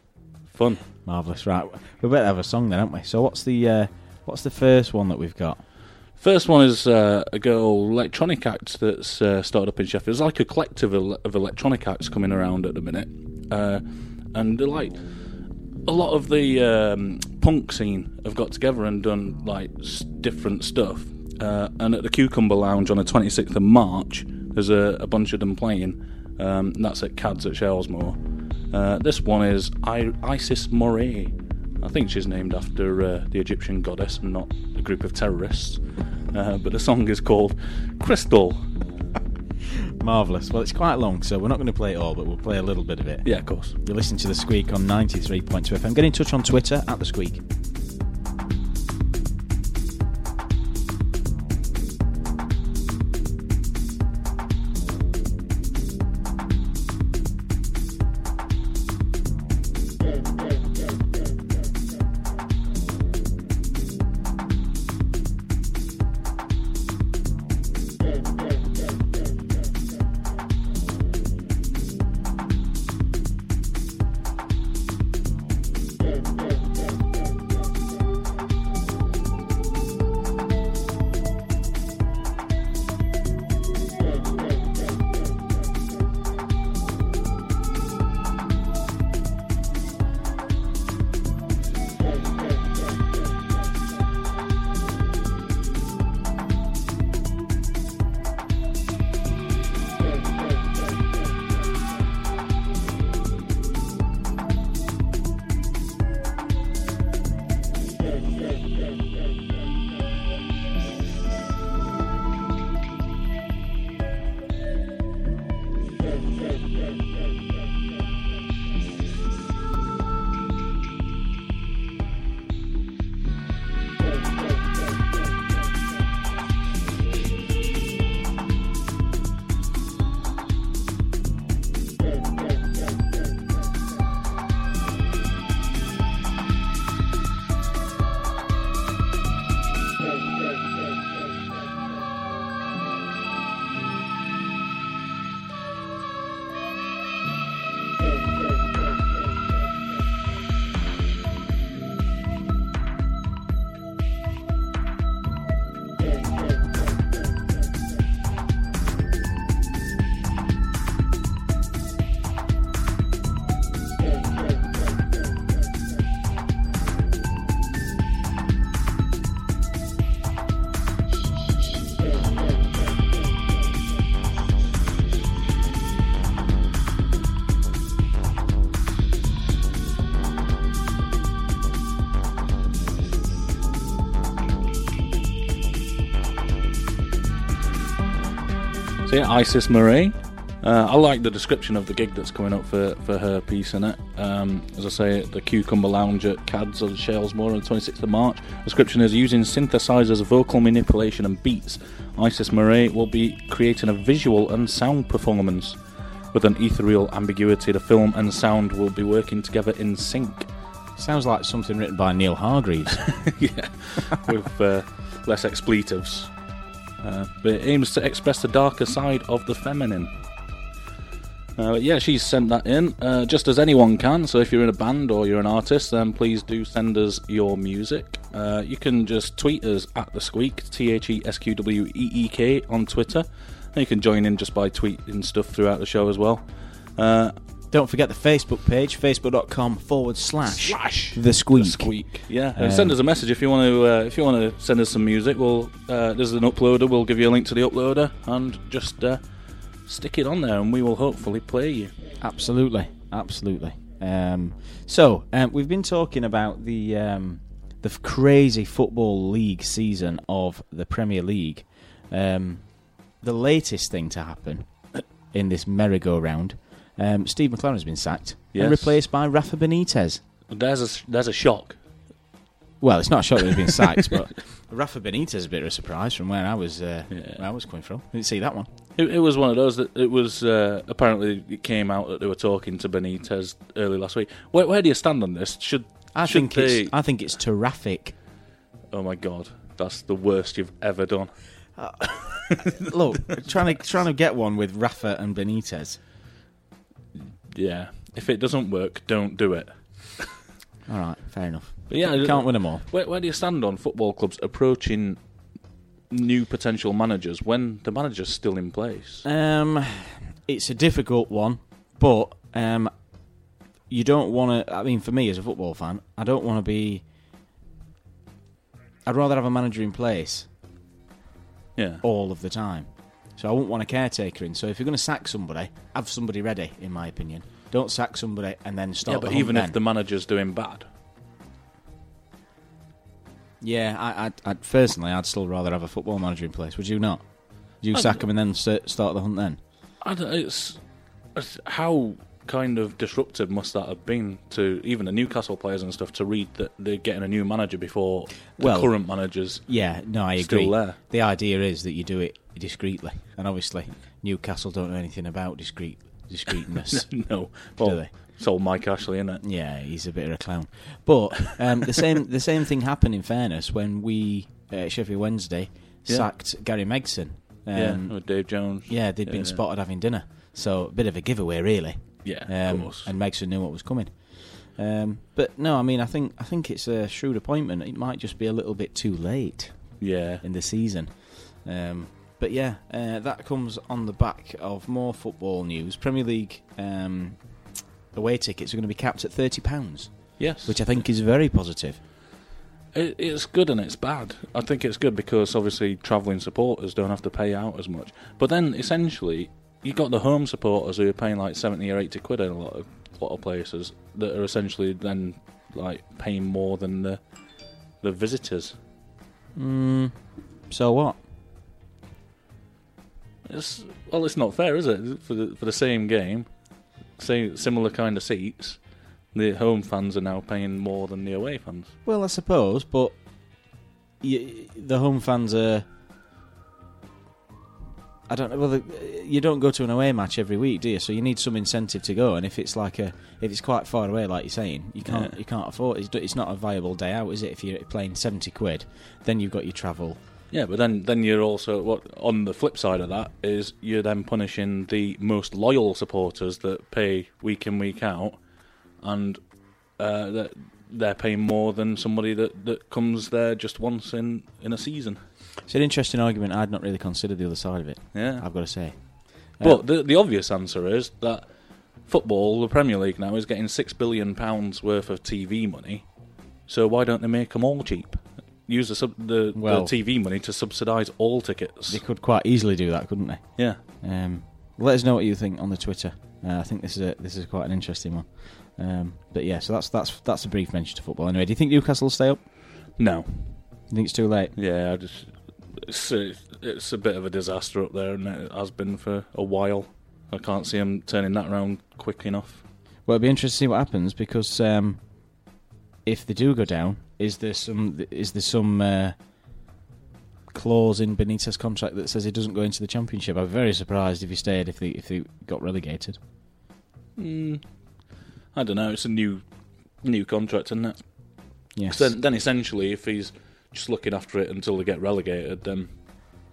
fun. Marvelous. Right. We better have a song then, haven't we? So what's the uh, what's the first one that we've got? First one is uh, a girl electronic act that's uh, started up in Sheffield. There's like a collective el- of electronic acts coming around at the minute, uh, and they're like a lot of the um, punk scene have got together and done like s- different stuff. Uh, and at the Cucumber Lounge on the 26th of March, there's a, a bunch of them playing. Um, and that's at Cads at Shalesmore. Uh, this one is I- Isis Moray. I think she's named after uh, the Egyptian goddess and not a group of terrorists. Uh, but the song is called Crystal. Marvelous. Well, it's quite long, so we're not going to play it all, but we'll play a little bit of it. Yeah, of course. You're listening to The Squeak on 93.2 FM. Get in touch on Twitter at The Squeak. yeah, Isis Marie. Uh, I like the description of the gig that's coming up for, for her piece in it. Um, as I say, the Cucumber Lounge at CADS of Shalesmore on the 26th of March. Description is using synthesizers, vocal manipulation, and beats. Isis Marie will be creating a visual and sound performance. With an ethereal ambiguity, the film and sound will be working together in sync. Sounds like something written by Neil Hargreaves. yeah, with uh, less expletives. Uh, but it aims to express the darker side of the feminine. Uh, yeah, she's sent that in, uh, just as anyone can. So if you're in a band or you're an artist, then please do send us your music. Uh, you can just tweet us at the squeak, T H E S Q W E E K, on Twitter. And you can join in just by tweeting stuff throughout the show as well. Uh, Don't forget the Facebook page, facebook.com forward slash, Slash. the squeak. The squeak. Yeah. Um, and send us a message if you want to. Uh, if you want to send us some music, we'll. Uh, there's an uploader. We'll give you a link to the uploader and just uh, stick it on there, and we will hopefully play you. Absolutely, absolutely. Um, so um, we've been talking about the um, the f- crazy football league season of the Premier League. Um, the latest thing to happen in this merry-go-round, um, Steve McLaren has been sacked Yes. and replaced by Rafa Benitez. There's a there's a shock. Well, it's not a shock that he's been sacked, but Rafa Benitez is a bit of a surprise from where I was uh, Yeah. where I was coming from. Didn't see that one. It, it was one of those that it was. Uh, apparently, it came out that they were talking to Benitez early last week. Where, where do you stand on this? Should I should think they? it's I think it's terrific. oh my god, that's the worst you've ever done. Look, trying to trying to get one with Rafa and Benitez. Yeah. If it doesn't work, don't do it. All right, fair enough. But yeah, I- can't win them all. Where, where do you stand on football clubs approaching new potential managers when the manager's still in place? Um, it's a difficult one, but um, you don't want to. I mean, for me as a football fan, I don't want to be. I'd rather have a manager in place Yeah. all of the time, so I wouldn't want a caretaker in. So if you're going to sack somebody, have somebody ready. In my opinion, don't sack somebody and then start. yeah, but the hunt even then. if the manager's doing bad, yeah, I, I'd, I'd personally, I'd still rather have a football manager in place. Would you not? Do you sack him and then st- start the hunt then? I don't- it's, it's how kind of disruptive must that have been to even the Newcastle players and stuff to read that they're getting a new manager before the Well- current managers. Yeah, no, I Still agree. there. The idea is that you do it discreetly, and obviously Newcastle don't know anything about discreet discreetness. No, well, they? it's all Mike Ashley, is it? Yeah, he's a bit of a clown. But um, the same the same thing happened in fairness when we uh, Sheffield Wednesday Yeah. sacked Gary Megson. Yeah, Um, with Dave Jones. yeah, they'd been spotted having dinner, so a bit of a giveaway, really. Yeah, of um, course. and Megson knew what was coming. Um, but no, I mean, I think I think it's a shrewd appointment. It might just be a little bit too late. yeah, in the season. Um, but yeah, uh, that comes on the back of more football news. Premier League um, away tickets are going to be capped at thirty pounds, yes. which I think is very positive. It, it's good and it's bad. I think it's good because obviously travelling supporters don't have to pay out as much. But then essentially, you got the home supporters who are paying like seventy or eighty quid in a lot of lot of places that are essentially then like paying more than the the visitors. So what? It's well, it's not fair, is it? For the for the same game, same similar kind of seats, the home fans are now paying more than the away fans. Well, I suppose, but y the home fans are. I don't know. Well, the- you don't go to an away match every week, do you? So you need some incentive to go. And if it's like a, if it's quite far away, like you're saying, you can't, Yeah. you can't afford. It's, it's not a viable day out, is it? If you're playing seventy quid, then you've got your travel. Yeah, but then then you're also what on the flip side of that is you're then punishing the most loyal supporters that pay week in week out, and uh, that they're paying more than somebody that, that comes there just once in, in a season. It's an interesting argument. I'd not really considered the other side of it. Yeah. I've got to say. But the the obvious answer is that football, the Premier League now is getting six billion pounds worth of TV money, so why don't they make them all cheap? Use the sub, the, Well- the TV money to subsidise all tickets. They could quite easily do that, couldn't they? Yeah. Um, let us know what you think on the Twitter. Uh, I think this is a, this is quite an interesting one. Um, but yeah, so that's that's that's a brief mention to football. Anyway, do you think Newcastle will stay up? No. You think it's too late? Yeah, I just it's a, it's a bit of a disaster up there, and it has been for a while. I can't see him turning that round quick enough. Well, it'll be interesting to see what happens because um, if they do go down, is there some is there some uh, clause in Benitez's contract that says he doesn't go into the championship? I'm very surprised if he stayed if they if they got relegated. I don't know. It's a new new contract, isn't it? Yes, 'Cause Then, then essentially, if he's just looking after it until they get relegated, then